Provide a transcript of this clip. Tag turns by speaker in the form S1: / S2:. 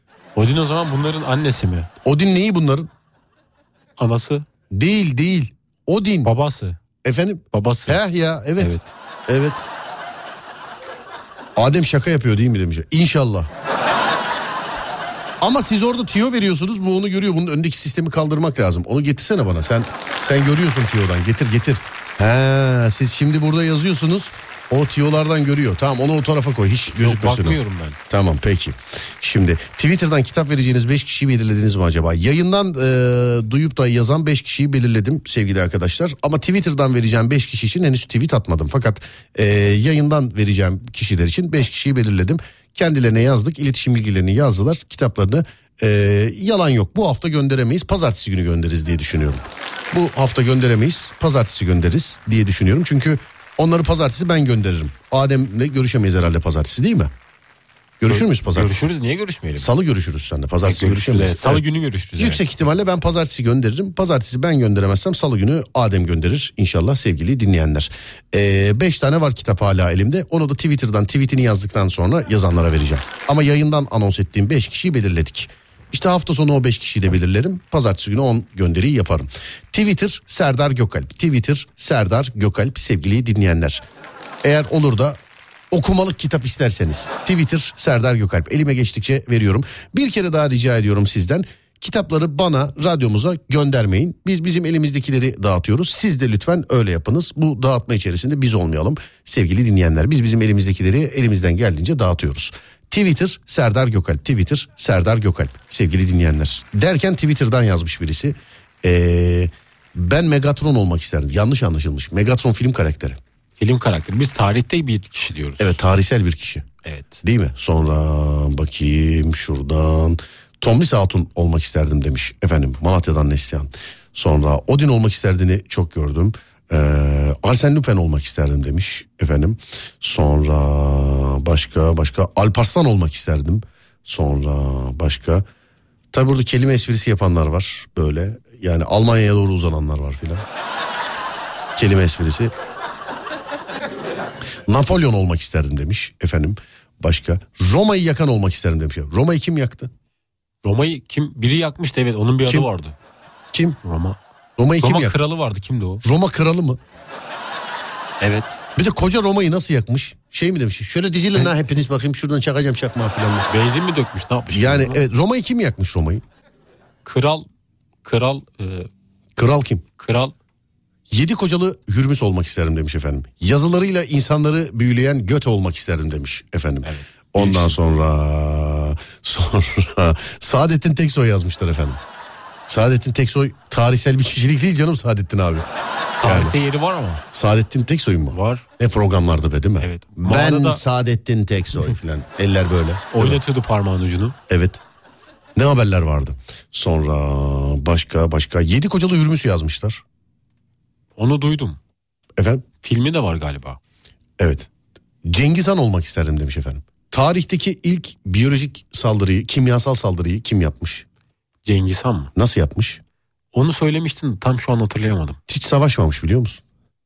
S1: Odin o zaman bunların annesi mi?
S2: Odin neyi bunların?
S1: Anası?
S2: Değil değil. Odin.
S1: Babası.
S2: Efendim?
S1: Babası.
S2: Heh ya evet.
S1: Evet.
S2: evet. Adem şaka yapıyor değil mi demiş. İnşallah. Ama siz orada tüyo veriyorsunuz bu onu görüyor. Bunun öndeki sistemi kaldırmak lazım. Onu getirsene bana. Sen sen görüyorsun tüyodan. Getir getir. He, siz şimdi burada yazıyorsunuz. O tüyolardan görüyor. Tamam onu o tarafa koy. Hiç
S1: Yok
S2: gözükmesin. o.
S1: bakmıyorum ben.
S2: Tamam peki. Şimdi Twitter'dan kitap vereceğiniz 5 kişiyi belirlediniz mi acaba? Yayından e, duyup da yazan 5 kişiyi belirledim sevgili arkadaşlar. Ama Twitter'dan vereceğim 5 kişi için henüz tweet atmadım. Fakat e, yayından vereceğim kişiler için 5 kişiyi belirledim. Kendilerine yazdık, iletişim bilgilerini yazdılar. Kitaplarını e, yalan yok bu hafta gönderemeyiz. Pazartesi günü göndeririz diye düşünüyorum. Bu hafta gönderemeyiz, pazartesi göndeririz diye düşünüyorum. Çünkü onları pazartesi ben gönderirim. Adem'le görüşemeyiz herhalde pazartesi değil mi? Görüşür müyüz pazartesi?
S1: Görüşürüz niye görüşmeyelim?
S2: Salı görüşürüz seninle. Pazartesi
S1: E, Görüşürüz,
S2: görüşemeyiz.
S1: evet. Salı
S2: Evet.
S1: günü görüşürüz. evet.
S2: Yüksek ihtimalle ben pazartesi gönderirim. Pazartesi ben gönderemezsem salı günü Adem gönderir. İnşallah sevgili dinleyenler. 5 tane var kitap hala elimde. Onu da Twitter'dan tweetini yazdıktan sonra yazanlara vereceğim. Ama yayından anons ettiğim 5 kişiyi belirledik. İşte hafta sonu o 5 kişiyi de belirlerim. Pazartesi günü 10 gönderiyi yaparım. Twitter Serdar Gökalp. Twitter Serdar Gökalp sevgili dinleyenler. Eğer olur da okumalık kitap isterseniz Twitter Serdar Gökalp elime geçtikçe veriyorum. Bir kere daha rica ediyorum sizden kitapları bana radyomuza göndermeyin. Biz bizim elimizdekileri dağıtıyoruz. Siz de lütfen öyle yapınız. Bu dağıtma içerisinde biz olmayalım sevgili dinleyenler. Biz bizim elimizdekileri elimizden geldiğince dağıtıyoruz. Twitter Serdar Gökalp. Twitter Serdar Gökalp sevgili dinleyenler. Derken Twitter'dan yazmış birisi. Ee, ben Megatron olmak isterdim. Yanlış anlaşılmış. Megatron film karakteri.
S1: Film karakteri. Biz tarihte bir kişi diyoruz.
S2: Evet tarihsel bir kişi.
S1: Evet.
S2: Değil mi? Sonra bakayım şuradan. Tomris Hatun olmak isterdim demiş efendim Malatya'dan Neslihan. Sonra Odin olmak isterdiğini çok gördüm. Ee, Arsene Lupin olmak isterdim demiş efendim. Sonra başka başka Alparslan olmak isterdim. Sonra başka. Tabi burada kelime esprisi yapanlar var böyle. Yani Almanya'ya doğru uzananlar var filan. kelime esprisi. Napolyon olmak isterdim demiş efendim. Başka Roma'yı yakan olmak isterdim demiş. Roma'yı kim yaktı?
S1: Roma'yı kim? Biri yakmıştı evet onun bir
S2: Kim?
S1: adı vardı.
S2: Kim?
S1: Roma.
S2: Roma'yı kim
S1: Roma
S2: yaktı?
S1: kralı vardı kimdi o?
S2: Roma kralı mı?
S1: Evet.
S2: Bir de koca Roma'yı nasıl yakmış? Şey mi demiş? Şöyle dizilin ha hepiniz bakayım şuradan çakacağım çakmağı falan.
S1: Benzin mi dökmüş ne yapmış?
S2: Yani
S1: Bilmiyorum.
S2: evet Roma'yı kim yakmış Roma'yı?
S1: Kral, kral, e,
S2: Kral kim?
S1: kral
S2: Yedi kocalı hürmüs olmak isterim demiş efendim. Yazılarıyla insanları büyüleyen göt olmak isterim demiş efendim. Ondan sonra sonra Saadettin Teksoy yazmışlar efendim. Saadettin Teksoy tarihsel bir kişilik değil canım Saadettin abi.
S1: tarihte yeri var ama.
S2: Saadettin Teksoy mu?
S1: Var.
S2: Ne programlarda be değil mi?
S1: Evet.
S2: Ben
S1: Mağarada-
S2: Saadettin Teksoy falan. Eller böyle. Değil mi?
S1: Oynatıyordu parmağın ucunu.
S2: Evet. Ne haberler vardı? Sonra başka başka. Yedi kocalı hürmüsü yazmışlar.
S1: Onu duydum.
S2: Efendim?
S1: Filmi de var galiba.
S2: Evet. Cengiz Han olmak isterdim demiş efendim. Tarihteki ilk biyolojik saldırıyı, kimyasal saldırıyı kim yapmış?
S1: Cengiz Han mı?
S2: Nasıl yapmış?
S1: Onu söylemiştin tam şu an hatırlayamadım.
S2: Hiç savaşmamış biliyor musun?